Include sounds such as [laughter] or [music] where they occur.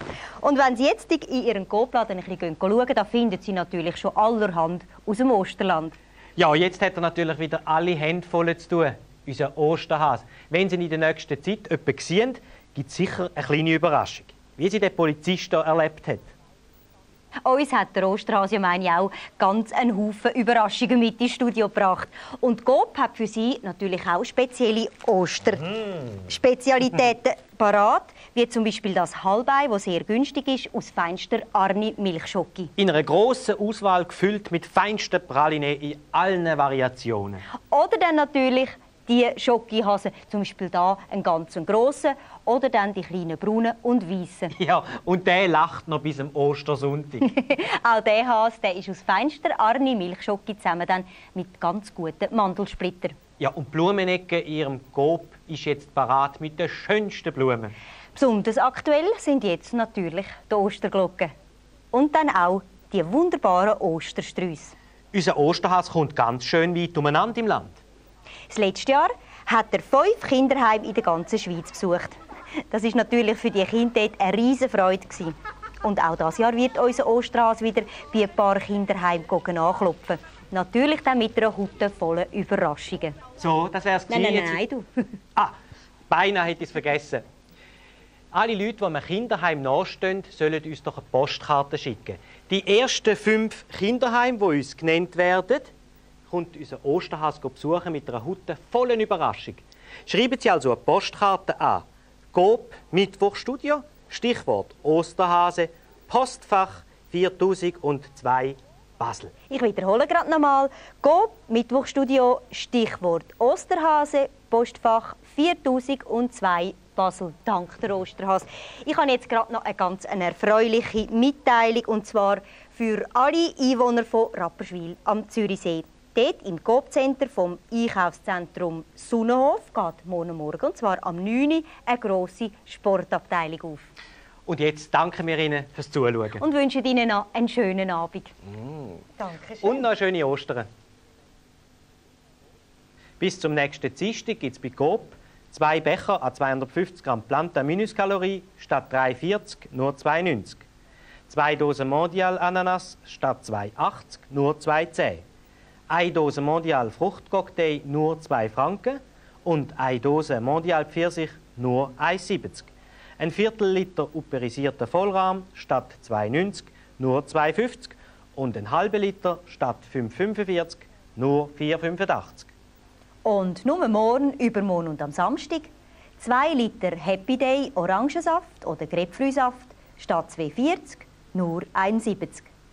Und wenn Sie jetzt in Ihren Coop-Laden ein bisschen schauen, da finden Sie natürlich schon allerhand aus dem Osterland. Ja, jetzt hat er natürlich wieder alle Hände voll zu tun, unser Osterhase. Wenn Sie ihn in der nächsten Zeit jemanden sehen, gibt es sicher eine kleine Überraschung. Wie sie der Polizist hier erlebt hat. Uns hat der Osterhase, meine ich, auch ganz einen Haufen Überraschungen mit ins Studio gebracht. Und Coop hat für Sie natürlich auch spezielle Oster-Spezialitäten [laughs] parat, wie zum Beispiel das Halbei, das sehr günstig ist, aus feinster Arni Milchschoki. In einer grossen Auswahl gefüllt mit feinsten Praline in allen Variationen. Oder dann natürlich die Schokihasen, zum Beispiel da einen ganz grossen, oder dann die kleinen braunen und weißen. [laughs] Ja, und der lacht noch bis am Ostersonntag. [laughs] Auch der Hase, der ist aus feinster Arni Milchschoki zusammen dann mit ganz guten Mandelsplitter. ja, und Blumenecke in ihrem Coop ist jetzt parat mit den schönsten Blumen. Besonders aktuell sind jetzt natürlich die Osterglocken. Und dann auch die wunderbaren Ostersträuße. Unser Osterhase kommt ganz schön weit umeinander im Land. Das letzte Jahr hat er fünf Kinderheime in der ganzen Schweiz besucht. Das ist natürlich für die Kinder dort eine riesige Freude. gewesen. Und auch dieses Jahr wird unser Osterhase wieder bei ein paar Kinderheimen anklopfen. Natürlich dann mit einer Hutte voller Überraschungen. So, das wär's Nein, nein, gewesen. nein, Jetzt- du. [laughs] Ah, beinahe hätte ich es vergessen. Alle Leute, die einem Kinderheim nachstehen, sollen uns doch eine Postkarte schicken. Die ersten fünf Kinderheime, die uns genannt werden, kommt unser Osterhase besuchen mit einer Hutte vollen Überraschung. Schreiben Sie also eine Postkarte an. Coop Mittwochstudio, Stichwort Osterhase, Postfach 4002 Basel. Ich wiederhole gerade nochmal. Go, Mittwochstudio, Stichwort Osterhase, Postfach 4002 Basel. Dank der Osterhase. Ich habe jetzt gerade noch eine ganz eine erfreuliche Mitteilung und zwar für alle Einwohner von Rapperswil am Zürichsee. Dort im Coop-Center vom Einkaufszentrum Sonnenhof geht morgen Morgen, und zwar am 9. Uhr, eine grosse Sportabteilung auf. Und jetzt danken wir Ihnen fürs Zuschauen. Und wünschen Ihnen noch einen schönen Abend. Danke schön. Und noch eine schöne Ostern. Bis zum nächsten Dienstag gibt es bei Coop zwei Becher an 250 Gramm Planta Minuskalorie statt 3,40 nur 2,90. Zwei Dosen Mondial Ananas statt 2,80 nur 2,10. Eine Dose Mondial Fruchtcocktail nur 2 Franken und eine Dose Mondial Pfirsich nur 1,70. Ein Viertel Liter uperisierter Vollrahm statt 2,90 nur 2,50 und ein halber Liter statt 5,45 nur 4,85. Und nur morgen, übermorgen und am Samstag 2 Liter Happy Day Orangensaft oder Grapefruitsaft statt 2,40 nur 1,70.